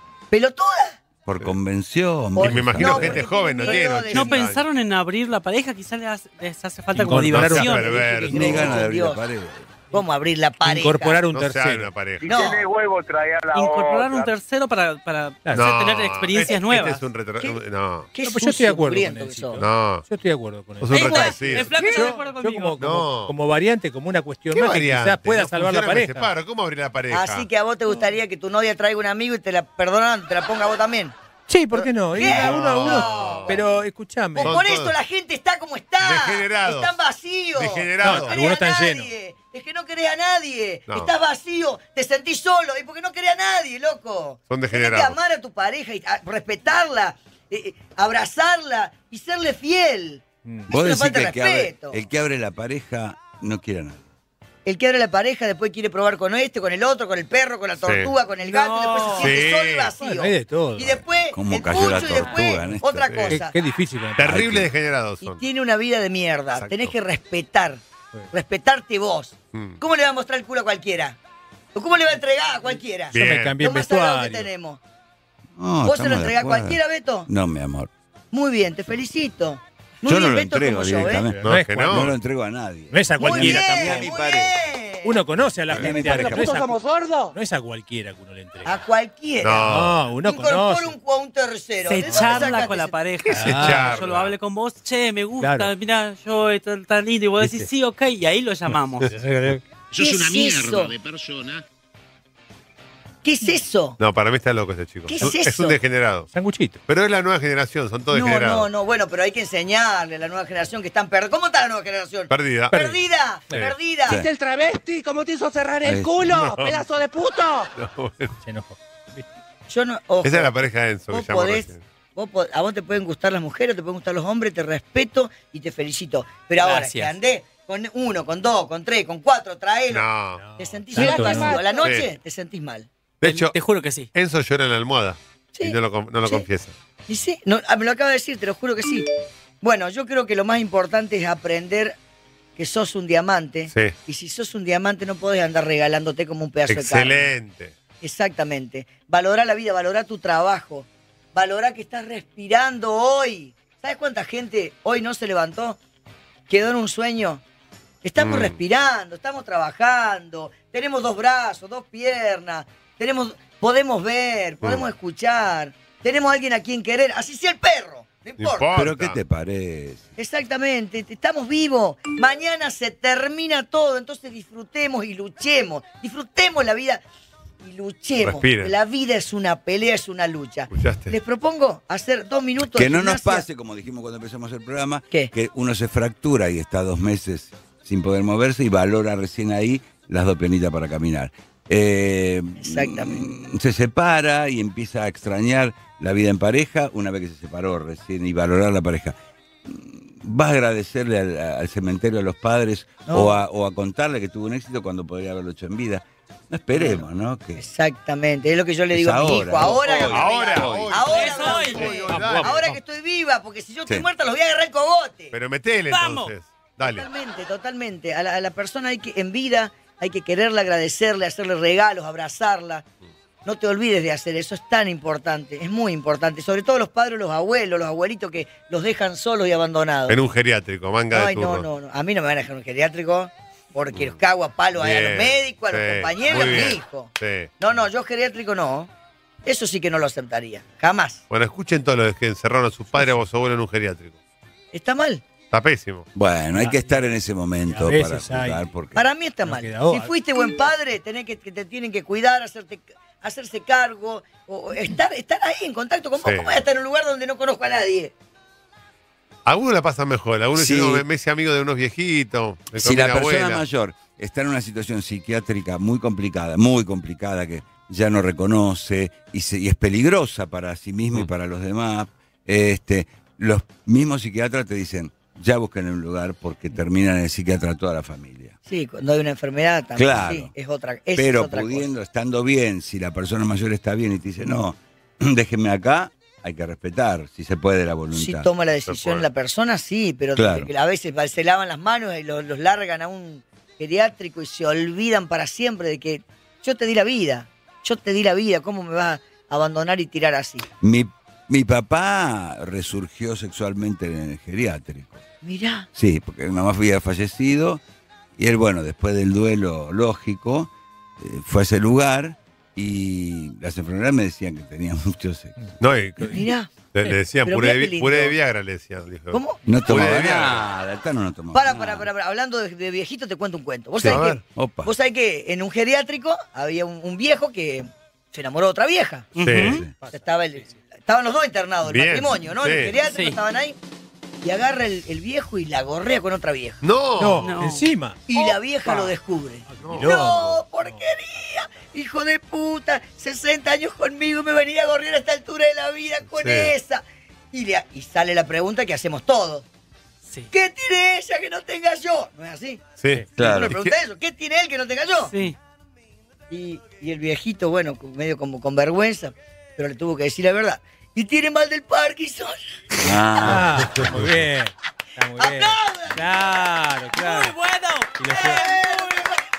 pelotuda. Por convención. Por- Y me imagino No, gente porque joven, no tiene tiene. miedo de- 80 No años. pensaron en abrir la pareja, quizás les, hace- les hace falta como Encontrar diversión. un perverso. Tiene ganas de abrir Dios. la pared. ¿Cómo abrir la pareja? Incorporar un pues No se abre tercero. una pareja. Si No. tenés huevo, trae a la Incorporar un otra. tercero para, para Claro. hacer tener este- experiencias este nuevas. es un retra- ¿Qué? No, Qué No, pues yo estoy de acuerdo sufriendo con que Éxito. sos. no. Yo estoy de acuerdo con Sos eso. un Es igual, retorcido. el flaco está de acuerdo Yo, yo conmigo. como, como, No. como variante, como una cuestión ¿Qué más que variante? quizás pueda No salvar la funciona, me pareja. separo. ¿Cómo abrir la pareja? Así que a vos te gustaría que tu novia traiga un amigo y te la perdonan, te la ponga a vos también. Sí, ¿por qué no? ¿Qué? Y cada uno a uno. No. Pero escúchame. Pues Son por todos esto la gente está como está. degenerados. Están vacíos. Degenerados. No querés Algunos a están nadie. Es que no querés a nadie. No. Estás vacío. Te sentís solo. Y porque no querés a nadie, loco. Son Tenés degenerados. que amar a tu pareja y a- respetarla, eh, eh, abrazarla y serle fiel. Mm. Es Vos una decís falta que de el que, eh, abre, respeto. el que abre la pareja no quiere nada. El que abre la pareja después quiere probar con este, con el otro, con el perro, con la Sí. tortuga, con el gato, No. y después se siente Sí. solo y vacío. Bueno, hay de todo. Y después Cómo el cayó la pucho y después tortuga en esto. otra Sí. Qué, cosa. qué difícil. con el trabajo. Terrible degenerados Y son. tiene una vida de mierda. Exacto. Tenés que respetar. Sí. Respetarte vos. Mm. ¿Cómo le va a mostrar el culo a cualquiera? ¿O cómo le va a entregar a cualquiera? Bien. Yo me cambié Lo el más sagrado que vestuario. tenemos. No, ¿Vos se lo estamos de entregás a acuerdo. cualquiera, Beto? No, mi amor. Muy bien, te felicito. Muy yo no bien, lo Beto, entrego como yo, ¿eh? directamente. No, No es es que No. no. lo entrego a nadie. No es a Muy cualquiera bien, ni también. muy pareja. bien. Uno conoce a la Ni a gente. mi no pareja. es a- gordos? No es a cualquiera que uno le Ah. entrega. A cualquiera. No, uno Incorpora conoce. un, a un tercero. ¿De Se dónde charla sacaste con la ese- pareja. se Ah, charla? Yo lo hablé con vos, che, me gusta, Claro. mirá, yo estoy tan lindo. Y vos decís, Viste. sí, ok, y ahí lo llamamos. Sos ¿Qué una es mierda eso? de persona. ¿Qué es eso? No, para mí está loco este chico. ¿Qué es un eso? degenerado. Sanguchito. Pero es la nueva generación, son todos No, no, degenerados. no. Bueno, pero hay que enseñarle a la nueva generación que están perdida. ¿Cómo está la nueva generación? Perdida. Perdida, Sí. perdida. Sí. ¿Viste el travesti? ¿Cómo te hizo cerrar Ahí. el culo? No. ¡Pedazo de puto! Se enojó. Yo no. ojo, Esa es la pareja de Enzo que vos llamó podés- recién. vos po- a vos te pueden gustar las mujeres, te pueden gustar los hombres, te respeto y te felicito. Pero ahora, Gracias. que andé con uno, con dos, con tres, con cuatro, traelo. No. No, Te sentís mal. tanto vacío. no. A la noche Sí. te sentís mal. De hecho, te juro que sí. Enzo llora en la almohada. Sí. Y no lo, com- no lo Sí. confiesa. Y sí, no, ah, me lo acaba de decir, te lo juro que sí. Bueno, yo creo que lo más importante es aprender que sos un diamante. Sí. Y si sos un diamante no podés andar regalándote como un pedazo de carne. Excelente. Exactamente. Valora la vida, valora tu trabajo. Valora que estás respirando hoy. ¿Sabes cuánta gente hoy no se levantó? Quedó en un sueño. Estamos Mm. respirando, estamos trabajando, tenemos dos brazos, dos piernas, tenemos, podemos ver, podemos Mm. escuchar, tenemos a alguien a quien querer, así sea el perro, no No importa. importa. Pero ¿qué te parece? Exactamente, te- estamos vivos. Mañana se termina todo, entonces disfrutemos y luchemos. Disfrutemos la vida y luchemos. Respira. La vida es una pelea, es una lucha. ¿Escuchaste? Les propongo hacer dos minutos Que de no nos gimnasia. pase, como dijimos cuando empezamos el programa, ¿Qué? que uno se fractura y está dos meses sin poder moverse y valora recién ahí las dos piernitas para caminar. Eh, Exactamente. mm, Se separa y empieza a extrañar la vida en pareja una vez que se separó recién y valorar la pareja. Mm, ¿Va a agradecerle al, al cementerio a los padres No. o, a, o a contarle que tuvo un éxito cuando podría haberlo hecho en vida? No esperemos, ¿no? Que, Exactamente, es lo que yo le Es digo a mi ahora, hoy, hijo. Ahora, Ahora, hoy. hoy. Ahora, hoy. Hoy, hoy, Vamos, dale. ahora que estoy viva, porque si yo estoy Sí. muerta los voy a agarrar el cogote. Pero metele Vamos. entonces. Dale. Totalmente, totalmente. A la, a la persona hay que, en vida hay que quererla, agradecerle, hacerle regalos, abrazarla. Mm. No te olvides de hacer eso, es tan importante, es muy importante. Sobre todo los padres, los abuelos, los abuelitos que los dejan solos y abandonados. En un geriátrico, manga de Ay, turno. no, Mm. no, no. A mí no me van a dejar un geriátrico porque los cago a palo a Bien, los médicos, a los sí, compañeros, a muy mi bien. hijo. Sí. No, no, yo geriátrico no. Eso sí que no lo aceptaría, jamás. Bueno, escuchen todos los que encerraron a sus padres o a su abuelo en un geriátrico. ¿Está mal? Está pésimo. bueno, Ah. hay que estar en ese momento Y a para veces hay- jugar porque... Para mí está No mal. queda otra. Si fuiste buen padre, tenés que, que te tienen que cuidar, hacerte, hacerse cargo, o, o estar, estar ahí en contacto con vos. Sí. ¿Cómo voy a estar en un lugar donde no conozco a nadie? Algunos la pasan mejor. Algunos Sí. dicen, "No, me, me hice amigo de unos viejitos. Me Si la comí una persona abuela". mayor está en una situación psiquiátrica muy complicada, muy complicada, que ya no reconoce y, se- y es peligrosa para sí mismo y Mm. para los demás, este, los mismos psiquiatras te dicen, ya busquen un lugar porque terminan en el psiquiatra toda la familia. Sí, cuando hay una enfermedad también. Claro. sí, es otra, esa es Pero otra pudiendo, estando bien, si la persona mayor está bien y te dice, no, déjenme acá, hay que respetar, si se puede, la cosa. voluntad. Si toma la Se puede. decisión la persona, sí, pero Claro. que a veces se lavan las manos y los, los largan a un geriátrico y se olvidan para siempre de que yo te di la vida, yo te di la vida, ¿cómo me vas a abandonar y tirar así? mi, mi papá resurgió sexualmente en el geriátrico. Mirá, Sí, porque mi mamá había fallecido Y él, bueno, después del duelo lógico, eh, fue a ese lugar y las enfermeras me decían que tenía eh, mucho sexo. No, y- Mirá. le, le decían Pero puré de, mirá qué vi- puré de lindo. Viagra, le decían. dijo. ¿Cómo? No Puré tomaba de Viagra. nada, el Tano no tomaba Para, nada. para, para, para. hablando de, de viejito te cuento un cuento. Vos Sí. sabés A que, ver. Opa. vos sabés que en un geriátrico había un, un viejo que se enamoró de otra vieja. Sí. Ujú. O sea, estaba el- estaban los dos internados, el Bien, matrimonio, ¿no? En el sí. geriátrico Sí. estaban ahí. Y agarra el, el viejo y la gorrea con otra vieja. No. No, No. encima. Y la vieja lo descubre. No. No, porquería, hijo de puta, 60 años conmigo, me venía a correr a esta altura de la vida con Sí. esa. Y, le- y sale la pregunta que hacemos todos. Sí. ¿Qué tiene ella que no tenga yo? ¿No es así? Sí. Yo le Claro. pregunté eso, ¿qué tiene él que no tenga yo? Sí. Y, y el viejito, bueno, con- medio como con vergüenza, pero le tuvo que decir la verdad. Y tiene mal del Parkinson. Ah, Ah, está muy bien. Está muy bien. ¡Aplaudan! Claro, Muy claro. bueno. Y lo ayudaba-